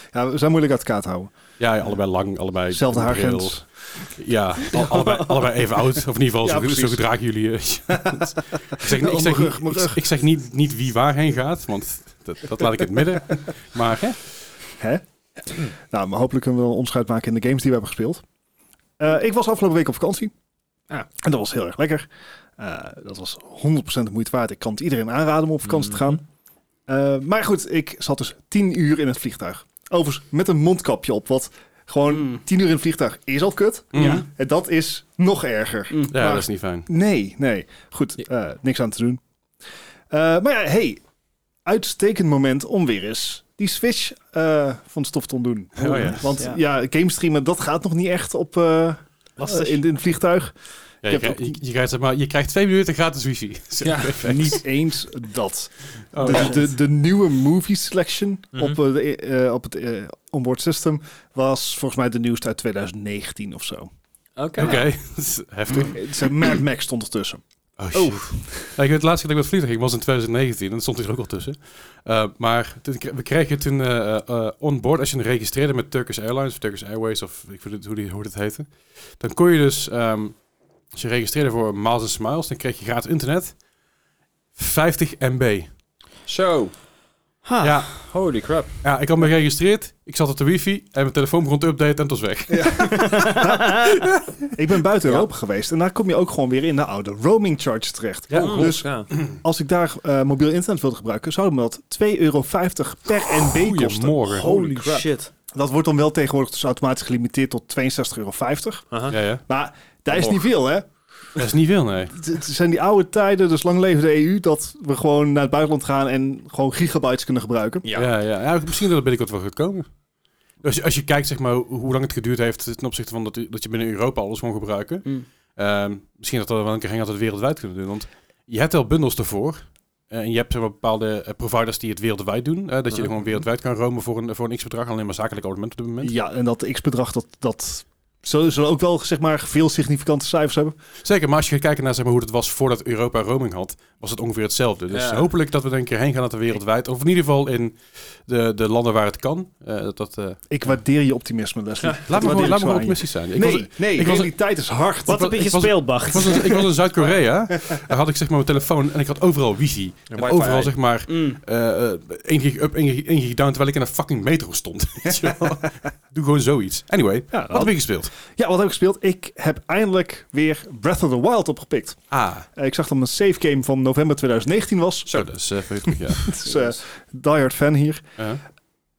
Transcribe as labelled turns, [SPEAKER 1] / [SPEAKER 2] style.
[SPEAKER 1] Ja, we zijn moeilijk uit de kaart te houden.
[SPEAKER 2] Ja, allebei lang, allebei...
[SPEAKER 1] Zelfde
[SPEAKER 2] bril.
[SPEAKER 1] haargrens.
[SPEAKER 2] Ja, al- allebei, allebei even oud. Of in ieder geval,
[SPEAKER 1] Ja,
[SPEAKER 2] zo,
[SPEAKER 1] precies.
[SPEAKER 2] zo gedragen jullie. eh. ik zeg, niet- ik
[SPEAKER 1] Oh,
[SPEAKER 2] zeg,
[SPEAKER 1] mijn rug,
[SPEAKER 2] niet,
[SPEAKER 1] mijn
[SPEAKER 2] ik,
[SPEAKER 1] rug.
[SPEAKER 2] ik zeg niet, niet wie waarheen gaat, want dat, dat laat ik in het midden. Maar
[SPEAKER 1] Hè? nou, maar hopelijk kunnen we dan een onderscheid maken in de games die we hebben gespeeld. Eh, ik was afgelopen week op vakantie.
[SPEAKER 3] Ah.
[SPEAKER 1] En dat was heel erg lekker. Eh, dat was 100% de moeite waard. Ik kan het iedereen aanraden om op vakantie te gaan. Eh, maar goed, ik zat dus 10 uur in het vliegtuig. Overigens met een mondkapje op, wat gewoon
[SPEAKER 4] Mm.
[SPEAKER 1] 10 uur in het vliegtuig is al kut.
[SPEAKER 2] mm, ja,
[SPEAKER 1] En dat is nog erger.
[SPEAKER 4] Mm.
[SPEAKER 2] dat is niet fijn.
[SPEAKER 1] Nee, nee. Goed, eh, niks aan te doen. Eh, maar ja, hey, uitstekend moment om weer eens die Switch eh, van stof te ontdoen.
[SPEAKER 2] Oh ja.
[SPEAKER 1] Want
[SPEAKER 4] Ja.
[SPEAKER 1] ja, game streamen, dat gaat nog niet echt op eh,
[SPEAKER 3] Lastig.
[SPEAKER 1] eh, in, in het vliegtuig.
[SPEAKER 2] Ja, je,
[SPEAKER 1] heb
[SPEAKER 2] krijgt,
[SPEAKER 1] ook-
[SPEAKER 2] je, je krijgt, zeg maar, je krijgt twee minuten gratis wifi.
[SPEAKER 3] Ja.
[SPEAKER 1] Niet eens dat.
[SPEAKER 2] Oh,
[SPEAKER 1] de,
[SPEAKER 2] shit.
[SPEAKER 1] de, de nieuwe movie selection
[SPEAKER 3] Mhm.
[SPEAKER 1] op, eh, de, eh, op het eh, onboard system was volgens mij de nieuwste uit 2019 of zo.
[SPEAKER 3] Oké.
[SPEAKER 2] Oké, dat is heftig.
[SPEAKER 1] Het zijn Mad Max stond ertussen.
[SPEAKER 2] Oh, shit. Ja, ik weet, het laatste keer dat ik met vliegtuig ging was in 2019. En dat stond hier ook al tussen. Eh, maar toen, we kregen toen eh eh onboard, als je het registreerde met Turkish Airlines of Turkish Airways of ik weet niet hoe, die, hoe dat heette. Dan kon je dus, ehm, als je registreerde voor Miles and Smiles, dan kreeg je gratis internet. 50 MB.
[SPEAKER 3] Zo.
[SPEAKER 4] Ha.
[SPEAKER 2] Ja,
[SPEAKER 3] Holy crap.
[SPEAKER 2] ja, ik had me geregistreerd. Ik zat op de wifi en mijn telefoon begon te updaten en het was weg.
[SPEAKER 1] Ik ben buiten Europa geweest en daar kom je ook gewoon weer in de oude roaming charge terecht.
[SPEAKER 2] Ja,
[SPEAKER 3] Oh,
[SPEAKER 1] dus
[SPEAKER 3] ja.
[SPEAKER 1] als ik daar eh, mobiel internet wilde gebruiken, zou me dat 2,50 euro per NB kosten.
[SPEAKER 2] Goedemorgen.
[SPEAKER 1] Holy
[SPEAKER 3] Holy crap.
[SPEAKER 4] Shit.
[SPEAKER 1] Dat wordt dan wel tegenwoordig dus automatisch gelimiteerd tot 62,50 euro.
[SPEAKER 3] Aha.
[SPEAKER 2] Ja, ja.
[SPEAKER 1] Maar daar is
[SPEAKER 3] Och.
[SPEAKER 1] niet veel, hè?
[SPEAKER 2] Dat is niet veel, nee.
[SPEAKER 1] Het- Het zijn die oude tijden, dus lang leven de EU, dat we gewoon naar het buitenland gaan en gewoon gigabytes kunnen gebruiken.
[SPEAKER 2] Ja, ja. ja. misschien dat er binnenkort wel gaat komen. Als je, als je kijkt zeg maar, ho- hoe lang het geduurd heeft ten opzichte van dat, u- dat je binnen Europa alles kon gebruiken.
[SPEAKER 4] Mm.
[SPEAKER 2] ehm, misschien dat we wel een keer gaan dat we het wereldwijd kunnen doen. Want je hebt wel bundels ervoor. eh, en je hebt zeg maar, bepaalde eh, providers die het wereldwijd doen. eh, dat je
[SPEAKER 3] Mhm.
[SPEAKER 2] gewoon wereldwijd kan roamen voor een, voor een x-bedrag. Alleen maar zakelijk abonnement op dit moment.
[SPEAKER 1] Ja, en dat x-bedrag, dat, dat zullen, zullen ook wel zeg maar, veel significante cijfers hebben.
[SPEAKER 2] Zeker, maar als je gaat kijken naar zeg maar, hoe het was voordat Europa roaming had, was het ongeveer hetzelfde. Dus
[SPEAKER 3] Ja.
[SPEAKER 2] hopelijk dat we er een keer heen gaan dat we wereldwijd, of in ieder geval in de, de landen waar het kan. eh, dat, dat, eh,
[SPEAKER 1] Ik waardeer je optimisme, Leslie.
[SPEAKER 2] laat me
[SPEAKER 1] waardeer
[SPEAKER 2] gewoon,
[SPEAKER 1] ik
[SPEAKER 2] laat me
[SPEAKER 1] zo
[SPEAKER 2] gewoon
[SPEAKER 1] aan je.
[SPEAKER 2] optimistisch zijn. Ik
[SPEAKER 1] nee,
[SPEAKER 2] was-
[SPEAKER 1] nee,
[SPEAKER 2] ik was-
[SPEAKER 1] realiteit is hard.
[SPEAKER 4] Wat
[SPEAKER 2] was-
[SPEAKER 4] heb je
[SPEAKER 2] ik was-
[SPEAKER 4] gespeeld,
[SPEAKER 2] Ik
[SPEAKER 4] Bart?
[SPEAKER 2] was, in, ik was in Zuid-Korea en had ik zeg maar mijn telefoon en ik had overal wifi. En
[SPEAKER 3] wifi.
[SPEAKER 2] overal zeg maar
[SPEAKER 4] Mm.
[SPEAKER 2] eh, eh, één gig up, één gig, één gig down, terwijl ik in een fucking metro stond. Weet je wel? Doe gewoon zoiets. Anyway,
[SPEAKER 1] Ja,
[SPEAKER 2] wat
[SPEAKER 1] wat,
[SPEAKER 2] heb je gespeeld?
[SPEAKER 1] ja, wat heb ik gespeeld? Ik heb eindelijk weer Breath of the Wild opgepikt.
[SPEAKER 2] Ah,
[SPEAKER 1] Eh, ik zag dat mijn save game van november 2019 was.
[SPEAKER 2] zo, dat is eh, even terug, ja.
[SPEAKER 1] Dus eh die hard fan hier.
[SPEAKER 2] Eh,